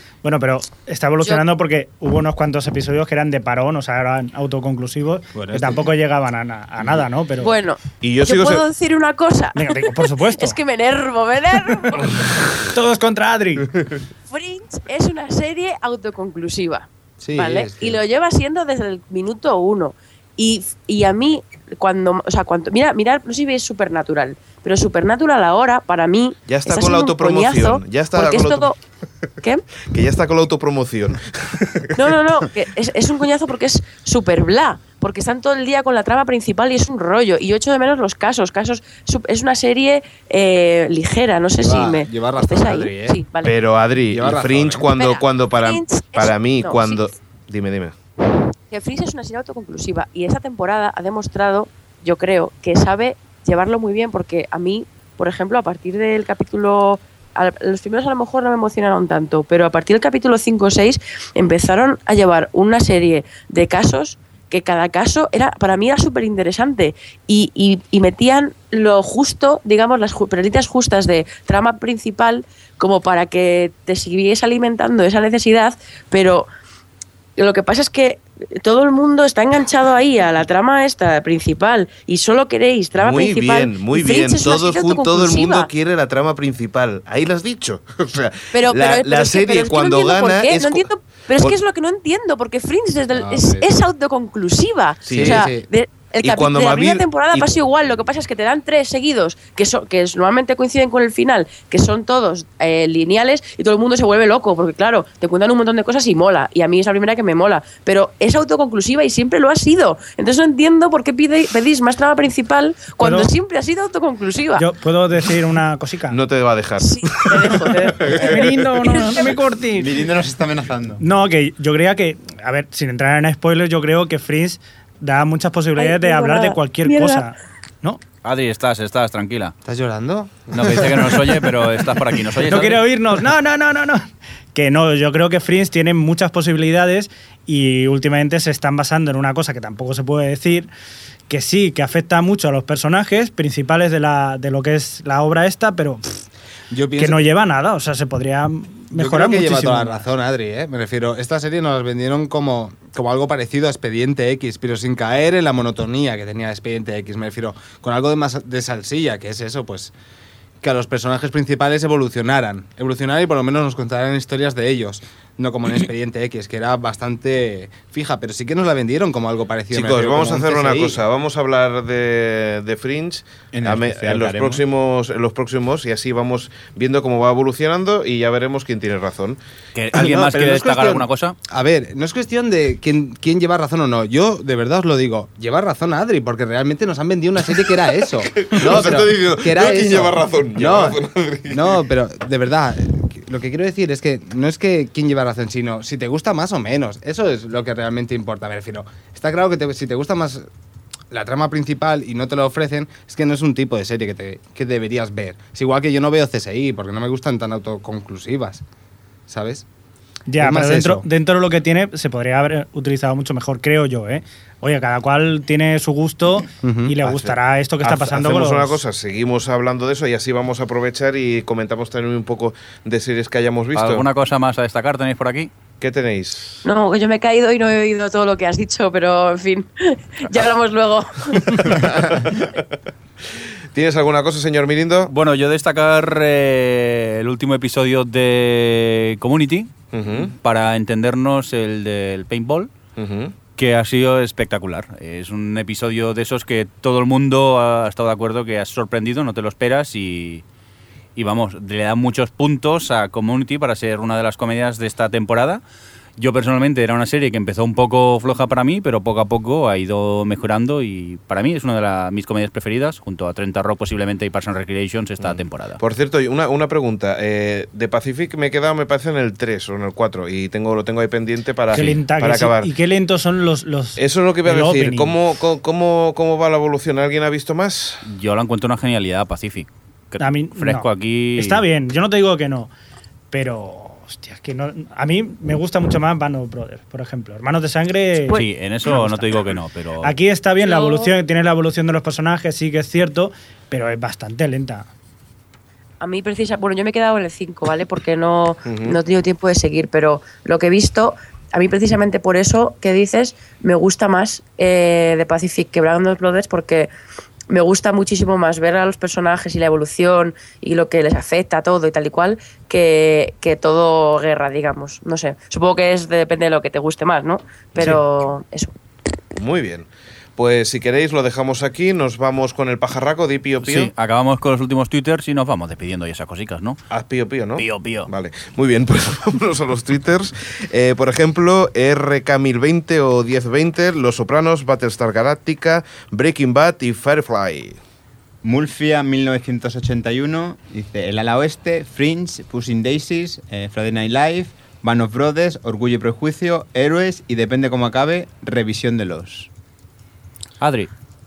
Bueno, pero está evolucionando porque hubo unos cuantos episodios que eran de parón, o sea, eran autoconclusivos, Bueno, que este- tampoco llegaban a, na- a nada, ¿no? Pero Bueno, Y yo sigo puedo se- decir una cosa. Venga, digo, por supuesto. es que me enervo, me enervo. todos contra Adri. Fringe es una serie autoconclusiva. Sí, ¿vale? es que- Y lo lleva siendo desde el minuto uno. Y, y a mí, cuando. O sea, cuando. Mira, mira, no sé si veis Supernatural, pero Supernatural ahora, para mí. Ya está con la siendo un autopromoción, coñazo, ya está porque con es la auto- todo- ¿Qué? Que ya está con la autopromoción. No, no, no, que es, es un coñazo porque es súper bla, porque están todo el día con la trama principal y es un rollo. Y yo echo de menos los casos, casos sup- es una serie eh, ligera, no sé Lleva- si me... lleva razón, ¿estáis ahí? Adri, ¿eh? Sí, vale. Pero Adri, Lleva razón, Fringe ¿eh? cuando, Espera, cuando para, Fringe es- para mí, no, cuando... sí. Dime, dime. Jeffries es una serie autoconclusiva y esta temporada ha demostrado, yo creo, que sabe llevarlo muy bien porque a mí, por ejemplo, a partir del capítulo... al- Los primeros a lo mejor no me emocionaron tanto, pero a partir del capítulo 5 o 6 empezaron a llevar una serie de casos que cada caso era para mí era súper interesante y, y- y metían lo justo, digamos, las ju- perlitas justas de trama principal como para que te siguiese alimentando esa necesidad, pero lo que pasa es que todo el mundo está enganchado ahí a la trama esta principal y solo queréis trama muy principal. bien, muy Y Fringe bien. es una Todo, serie jun- todo el mundo autoconclusiva. quiere la trama principal. Ahí lo has dicho. O sea, Pero, la, pero- la pero es que- serie pero es que no cuando entiendo por gana qué, es no cu- entiendo- pero es por- Ah, que es lo que no entiendo, porque Fringe desde el- A es, ver. es autoconclusiva. Sí, o sea, sí. de- el Y capi- cuando de la Mavi- primera temporada y- pasa igual, lo que pasa es que te dan tres seguidos, que, son que es- normalmente coinciden con el final, que son todos eh, lineales y todo el mundo se vuelve loco, porque claro, te cuentan un montón de cosas y mola, y a mí es la primera que me mola, pero es autoconclusiva y siempre lo ha sido. Entonces no entiendo por qué pide- pedís más trama principal cuando Pero- siempre ha sido autoconclusiva. Yo puedo decir una cosica. Eh, No te va a dejar. Sí, te dejo, te dejo. Mirindo, no, no me cortes. Mirindo nos está amenazando. No, que yo creía que, a ver, sin entrar en spoilers, yo creo que Fringe da muchas posibilidades Ay, de qué hablar de mierda, cualquier mierda. cosa. ¿No? Adri, estás, estás, tranquila. ¿Estás llorando? No, que dice que no nos oye, pero estás por aquí. ¿Nos oyes? No Adri? quiere oírnos. No, no, no, no, no. Que no, yo creo que Fringe tiene muchas posibilidades y últimamente se están basando en una cosa que tampoco se puede decir, que sí, que afecta mucho a los personajes principales de, la, de lo que es la obra esta, pero pff, Yo pienso que no lleva a nada. O sea, se podría mejorar Yo creo que muchísimo. lleva toda la razón, Adri, ¿eh? Me refiero, esta serie nos la vendieron como, como algo parecido a Expediente X, pero sin caer en la monotonía que tenía Expediente X. Me refiero, con algo de más de salsilla, que es eso, pues que a los personajes principales evolucionaran. Evolucionaran y por lo menos nos contaran historias de ellos. No como en Expediente X, que era bastante fija, pero sí que nos la vendieron como algo parecido. me Chicos, refiero, vamos a como un hacer una CSI. cosa. Vamos a hablar de, de Fringe En a el me- especial en que los haremos. próximos, en los próximos y así vamos viendo cómo va evolucionando y ya veremos quién tiene razón. ¿Que ¿Alguien No, más pero quiere no es destacar cuestión- alguna cosa? A ver, no es cuestión de quién, quién lleva razón o no. Yo, de verdad os lo digo, lleva razón Adri, porque realmente nos han vendido una serie que era eso. O sea, pero estoy diciendo, no, ¿quién lleva razón? Lleva No, razón Adri. no, pero de verdad, lo que quiero decir es que no es que quién lleva razón, sino si te gusta más o menos. Eso es lo que realmente importa. Me refiero, está claro que te- si te gusta más la trama principal y no te la ofrecen, es que no es un tipo de serie que, te- que deberías ver. Es igual que yo no veo CSI, porque no me gustan tan autoconclusivas, ¿sabes? Ya, Es más pero dentro, eso. dentro de lo que tiene se podría haber utilizado mucho mejor, creo yo, ¿eh? Oye, cada cual tiene su gusto y le Hace- gustará esto que Ah, está Haz- pasando con hacemos los... una cosa, seguimos hablando de eso y así vamos a aprovechar y comentamos también un poco de series que hayamos visto. ¿Alguna cosa más a destacar tenéis por aquí? ¿Qué tenéis? No, que yo me he caído y no he oído todo lo que has dicho, pero en fin, ya hablamos luego. ¿Tienes alguna cosa, señor Mirindo? Bueno, yo destacar eh, el último episodio de Community ¿Mm? Ujú, para entendernos el del paintball. ujú. que ha sido espectacular. Es un episodio de esos que todo el mundo ha estado de acuerdo que has sorprendido, no te lo esperas y, y vamos, le da muchos puntos a Community para ser una de las comedias de esta temporada. Yo personalmente era una serie que empezó un poco floja para mí, pero poco a poco ha ido mejorando y para mí es una de la- mis comedias preferidas, junto a 30 Rock posiblemente y Parks and Recreations esta Mm. temporada. Por cierto, y una, una pregunta. eh, de Pacific me he quedado, me parece, en el 3 o en el 4 y tengo, lo tengo ahí pendiente para, Qué lenta, para que sí, acabar. Y qué lentos son los... los Eso es lo que iba a el decir. opening. ¿Cómo, cómo- cómo, cómo va la evolución? ¿Alguien ha visto más? Yo la encuentro una genialidad, Pacific. Que A mí, fresco no. aquí. Está bien, yo no te digo que no, pero... Hostia, es que no... A mí me gusta mucho más Band of Brothers, por ejemplo. Hermanos de Sangre... Sí, pues, en me eso gusta. no te digo que no, pero... Aquí está bien la Yo- evolución, tiene la evolución de los personajes, sí que es cierto, pero es bastante lenta. A mí precisa, bueno, yo me he quedado en el 5, ¿vale? Porque no, no he tenido tiempo de seguir, pero lo que he visto, a mí precisamente por eso que dices, me gusta más eh, The Pacific que Brand of Brothers porque me gusta muchísimo más ver a los personajes y la evolución y lo que les afecta todo y tal y cual que, que todo guerra, digamos. No sé, supongo que es depende de lo que te guste más, ¿no? Pero eso. Muy bien. Pues si queréis lo dejamos aquí, nos vamos con el pajarraco de Pío Pío. Sí, acabamos con los últimos twitters y nos vamos despidiendo y esas cositas, ¿no? Ah, Pío Pío, ¿no? Pío Pío. Vale, muy bien, pues vámonos a los twitters. Eh, por ejemplo, RK1020 o 1020, Los Sopranos, Battlestar Galactica, Breaking Bad y Firefly. Mulfia 1981 dice El ala oeste, Fringe, Pushing Daisies, eh, Friday Night Live, Van of Brothers, Orgullo y Prejuicio, Héroes y depende cómo acabe, Revisión de los. Adri.